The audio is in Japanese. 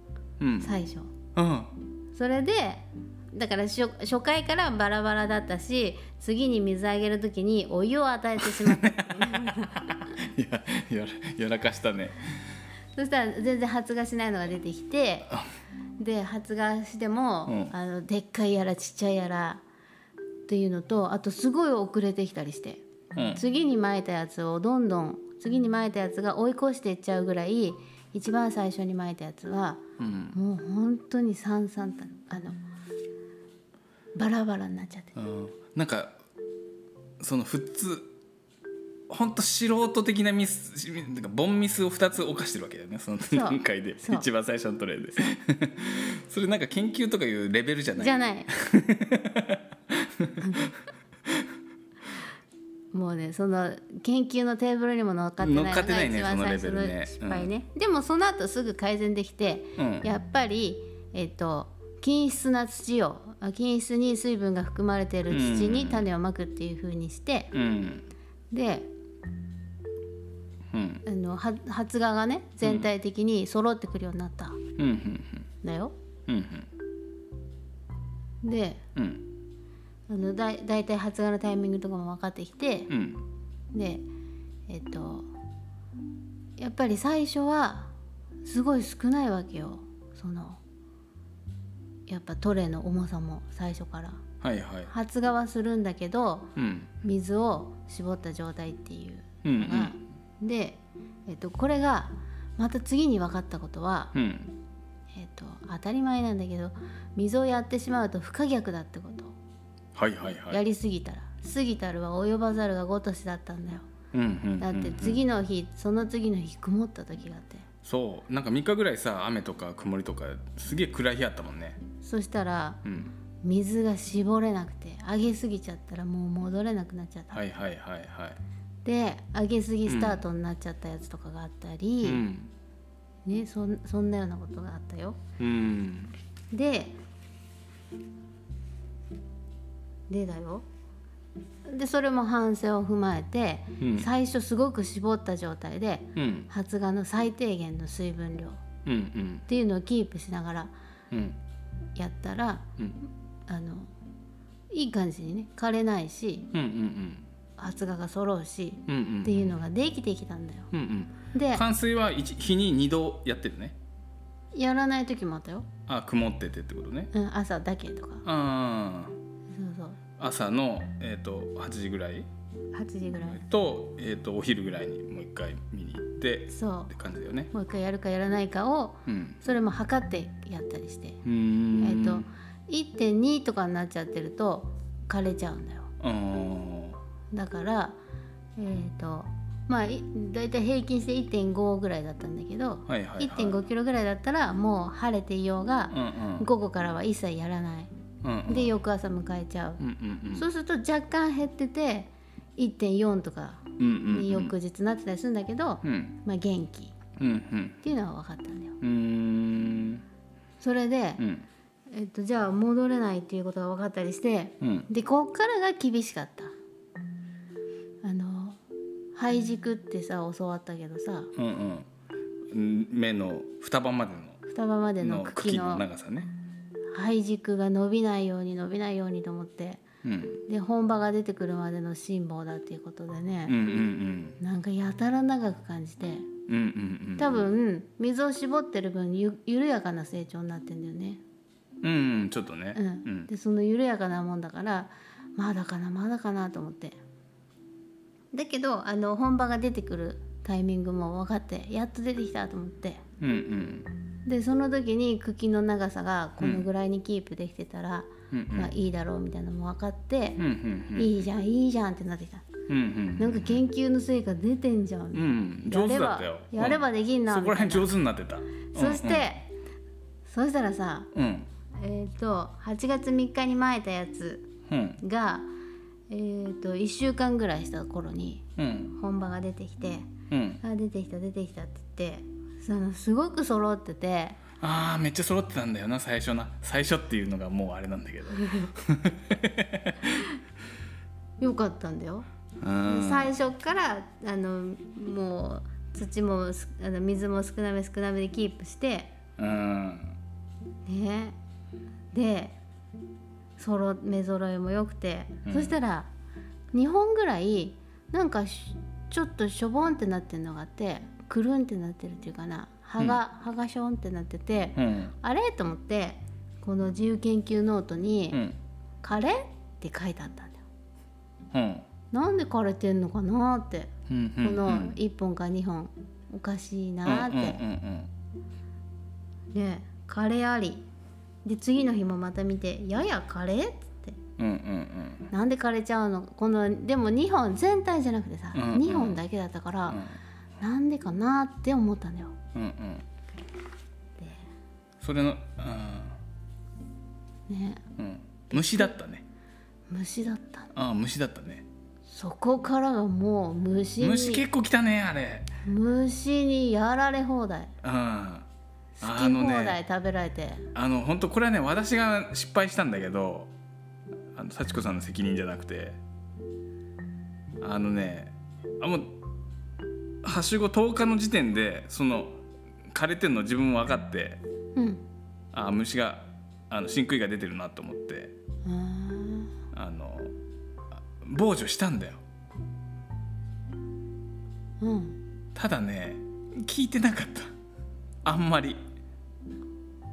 うん最初うんそれでだから初初回からバラバラだったし次に水あげる時にお湯を与えてし まったいややらやらかしたねそしたら全然発芽しないのが出てきてで発芽しても、うんあのでっかいやらちっちゃいやらっていうのとあとすごい遅れてきたりして。うん次に撒いたやつをどんどん次に撒いたやつが追い越していっちゃうぐらい一番最初に巻いたやつはうんもう本当にさんさんとあのバラバラになっちゃってうんなんかその普通ほんと素人的なミスしなんかボンミスを2つ犯してるわけだよねそのう段階でそう一番最初のトレーで それなんか研究とかいうレベルじゃないじゃない もうねその研究のテーブルにも乗っかってない乗っかってないね一番最そ初ののレベルね失敗ね、でもその後すぐ改善できて、うんやっぱりえっ、と均質な土をあ均質に水分が含まれている土に種をまくっていう風にして、うんでうんあのは発芽がね全体的に揃ってくるようになったんうんうんだよ。うんうんでうんあのだいだいたい発芽のタイミングとかも分かってきて、うんでえっとやっぱり最初はすごい少ないわけよそのやっぱトレイの重さも最初からはいはい発芽はするんだけどうん水を絞った状態っていううんのが、で、えっと、これがまた次に分かったことは、うんうんえっと、当たり前なんだけど水をやってしまうと不可逆だってこと、はいはいはやいりすぎたら過ぎたるは及ばざるが如しだったんだようんうんうんだって次の日その次の日曇った時があってそうなんか3日ぐらいさ雨とか曇りとかすげえ暗い日あったもんねそしたらうん水が絞れなくて上げすぎちゃったらもう戻れなくなっちゃった、はいはいはいはいで上げすぎスタートになっちゃったやつとかがあったりう、んね、そんそんなようなことがあったようんででだよでそれも反省を踏まえて、うん最初すごく絞った状態でうん発芽の最低限の水分量っうんうんていうのをキープしながらうんやったらうんあのいい感じにね枯れないしうんうん発芽が揃うしうんうんうんっていうのができてきたんだよ。うんうんで冠水は一日に二度やってるねやらない時もあったよ。あ曇っててってことねうん、朝だけとかあそうそうあ朝のえっ、と8時ぐらい8時ぐらいと,、えー、とお昼ぐらいにもう一回見に行ってっそて感じだよねうもう一回やるかやらないかをうんそれも測ってやったりして、うーんえっと1.2とかになっちゃってると枯れちゃうんだよ。あーだからえっ、とまあいだいたい平均して1.5ぐらいだったんだけど、はいはい、はい、 1.5キロぐらいだったらもう晴れていようが、うんうん午後からは一切やらないうんうんで翌朝迎えちゃうう、んうんうんそうすると若干減ってて1.4とかうんうんうんに翌日なってたりするんだけど、うんまあ、元気っうんうんていうのは分かったんだようーんそれで、うんえっと、じゃあ戻れないっていうことが分かったりしてうんでこっからが厳しかったあの廃軸ってさ教わったけどさうんうん目の双葉まで双葉までののの茎茎のの長さね廃軸が伸びないように伸びないようにと思ってうんで本場が出てくるまでの辛抱だっていうことでうんうね、んなんかやたら長く感じてうんうんうんうん多分水を絞ってる分ゆ緩やかな成長になってんだよね、うんうんちょっとねうんでその緩やかなもんだからまだかなまだかなと思ってだけどあの本場が出てくるタイミングも分かってやっと出てきたと思ってうんうんでその時に茎の長さがこのぐらいにキープできてたら、うんうんまあいいだろうみたいなのも分かってうんう、んいいじゃんいいじゃんってなってきたうんうんなんか研究の成果出てんじゃん、うん上手だったよやればやればできんなうんそこら辺上手になってたそして、そしたらさうんえっ、と8月3日に撒いたやつうんが、えー、と1週間ぐらいした頃にうん本場が出てきてうん「あ出てきた出てきた」って言ってそのすごく揃っててあーめっちゃ揃ってたんだよな最初な最初っていうのがもうあれなんだけどよかったんだよ。うん最初からあのもう土もすあの水も少なめ少なめでキープしてうんねで揃目揃いも良くて、そしたら2本ぐらいなんかしちょっとしょぼんってなってるのがあってくるんってなってるっていうかな葉が、葉がしょんってなってて、うんあれと思ってこの自由研究ノートに「うん枯れ?」って書いてあったんだよ。うんなんで枯れてんのかなって、うんうんこの1本か2本おかしいうんうんなーっうて、んうんでカレーありで次の日もまた見て「ややカレー?」っつってうんうん「なんでカレーちゃうのこのでも2本全体じゃなくてさ、うん二うん2本だけだったから、なんでかなって思ったんだよ。うんうんうんでそれのねうんうん虫だったね虫だったのああ虫だったねそこからがもう虫に虫結構来たねあれ虫にやられ放題うん好あきの放ね題食べられて、あの本当これはね私が失敗したんだけどあの幸子さんの責任じゃなくてあのねあもうはしご10日の時点でその枯れてんの自分も分かってうんあ虫があの真空位が出てるなと思ってうーんあのあ防除したんだようんただね聞いてなかったあんまり